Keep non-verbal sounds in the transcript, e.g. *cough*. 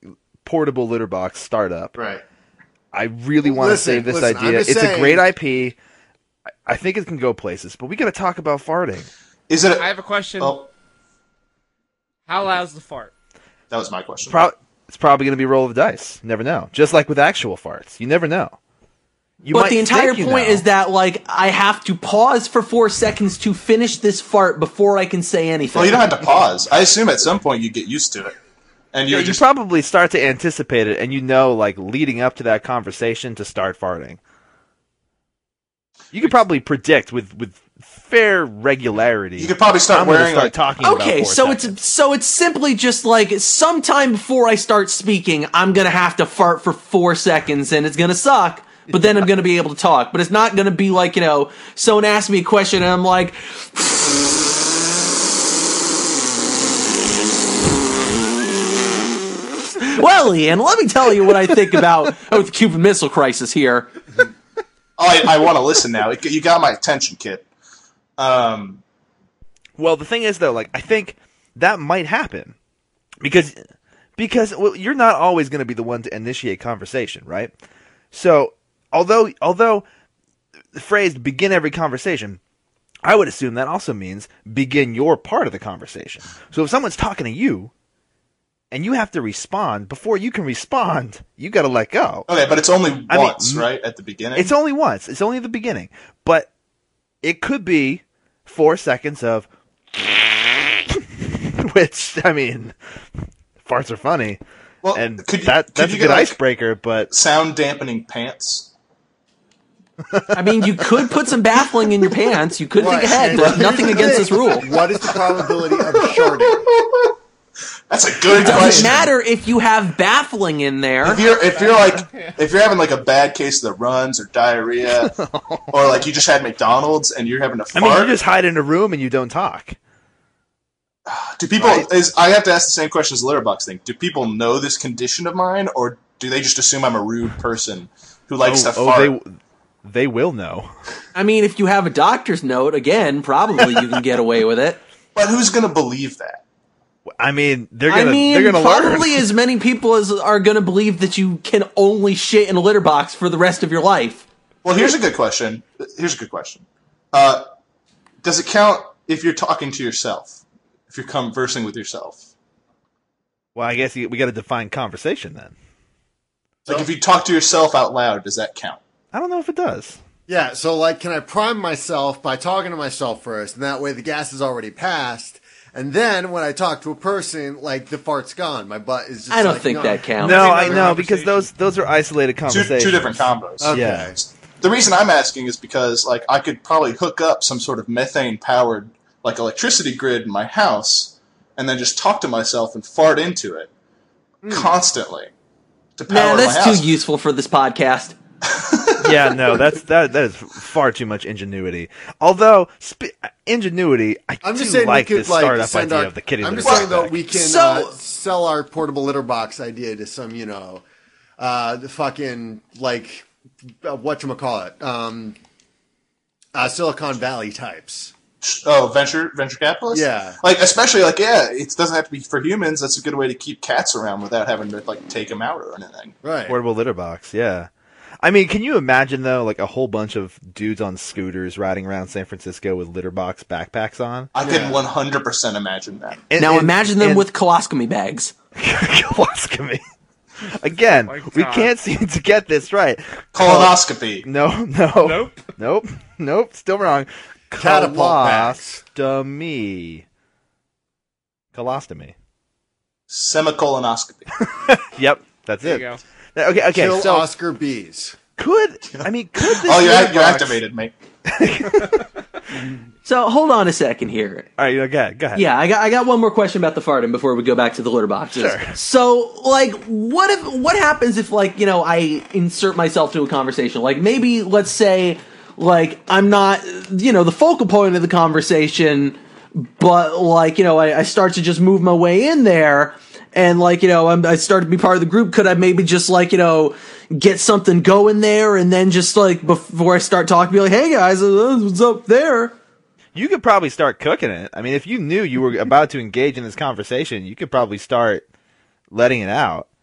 portable litter box startup, Right. I really want to Listen, save this listen, I'm idea. just It's a saying- great IP. I- I think it can go places, but we got to talk about farting. Is it? A, I have a question. oh, How loud's the fart? that was my question. Pro- it's probably going to be a roll of the dice. You Never know. Just like with actual farts, you never know. You But might the entire think you point know. is that, like, I have to pause for four seconds to finish this fart before I can say anything. well, you don't have to pause. I assume at some point you get used to it, and you're you just probably start to anticipate it, and you know, like leading up to that conversation, to start farting. You could probably predict with with fair regularity. you could probably start I'm going to wearing start like talking. about Okay, four so seconds. it's so it's simply just like sometime before I start speaking, I'm gonna have to fart for four seconds, and it's gonna suck. But then I'm gonna be able to talk. But it's not gonna be like you know, someone asks me a question, and I'm like, "Well, Ian, let me tell you what I think about *laughs* oh, the Cuban Missile Crisis here." Oh, I, I want to listen now. It- You got my attention, kid. Um, Well, the thing is though, like I think that might happen because because well, you're not always going to be the one to initiate conversation, right? So, although although the phrase begin every conversation, I would assume that also means begin your part of the conversation. So if someone's talking to you and you have to respond, before you can respond, you got to let go. okay, but it's only I mean, once, m- right? At the beginning. It's only once. It's only the beginning. But it could be four seconds of *laughs* which I mean farts are funny. well, And could you, that could that's you a good get, like, icebreaker, but sound dampening pants. I mean, you could put some baffling in your pants. You could Right. think ahead. There's Here's nothing the against thing. this rule. What is the probability of sharding? That's a good doesn't question. matter if you have baffling in there. If you're if you're like if you're having like a bad case of the runs or *laughs* diarrhea, or like you just had McDonald's and you're having a I fart, mean you just hide in a room and you don't talk. do people? Is I have to ask the same question as the litter box thing. Do people know this condition of mine, or do they just assume I'm a rude person who likes to fart? Oh, they they will know. I mean, if you have a doctor's note, again, probably you can get away with it. but who's gonna believe that? I mean, *laughs* they're I gonna mean, they're gonna learn. probably as many people as are going to believe that you can only shit in a litter box for the rest of your life. Well, here's a good question. Here's a good question. Uh, does it count if you're talking to yourself? If you're conversing with yourself, Well, I guess you, we got to define conversation then. like if you talk to yourself out loud, does that count? I don't know if it does. Yeah, so like, can I prime myself by talking to myself first, and that way the gas is already passed, and then when I talk to a person, like the fart's gone. My butt is. just I don't like, think no. that counts. No, I another know because conversation. those those are isolated Two, conversations. two different combos. Okay. Yeah. The reason I'm asking is because like I could probably hook up some sort of methane powered like electricity grid in my house and then just talk to myself and fart into it constantly to Nah, power my that's house. too useful for this podcast. yeah, no, that's that that is far too much ingenuity. Although sp- ingenuity, I I'm just do saying like we could this like startup send idea our, of the kitty I'm litter just saying backpack. that we can So- uh, sell our portable litter box idea to some, you know, uh, the fucking like uh, what you call it, um, uh, Silicon Valley types. oh venture venture capitalists. Yeah. like especially like yeah, it doesn't have to be for humans. That's a good way to keep cats around without having to like take them out or anything. Right. portable litter box. Yeah, I mean, can you imagine though, like a whole bunch of dudes on scooters riding around San Francisco with litter box backpacks on? I can 100% imagine *laughs* that. And- Now and- imagine them and- *laughs* with colostomy bags. colostomy. Again, Oh my we God. can't seem to get this right. Colonoscopy. No, no, Nope. nope, nope. Still wrong. Catapult backs. Colostomy. Colostomy. Semicolonoscopy. Yep, that's There it. you go. Okay, okay. Kill so Oscar Bees. could I mean could this? Oh, you, litter you box- activated me. So hold on a second here. All right, okay, go ahead. Yeah, I got I got one more question about the farting before we go back to the litter boxes. Sure. So, like, what if what happens if like you know I insert myself to a conversation? Like, maybe let's say like I'm not you know the focal point of the conversation, but like you know I, I start to just move my way in there. And like you know, I'm, I start to be part of the group. Could I maybe just like you know get something going there, and then just like before I start talking, be like, "Hey guys, uh, what's up there?" You could probably start cooking it. I mean, if you knew you were about to engage in this conversation, you could probably start letting it out.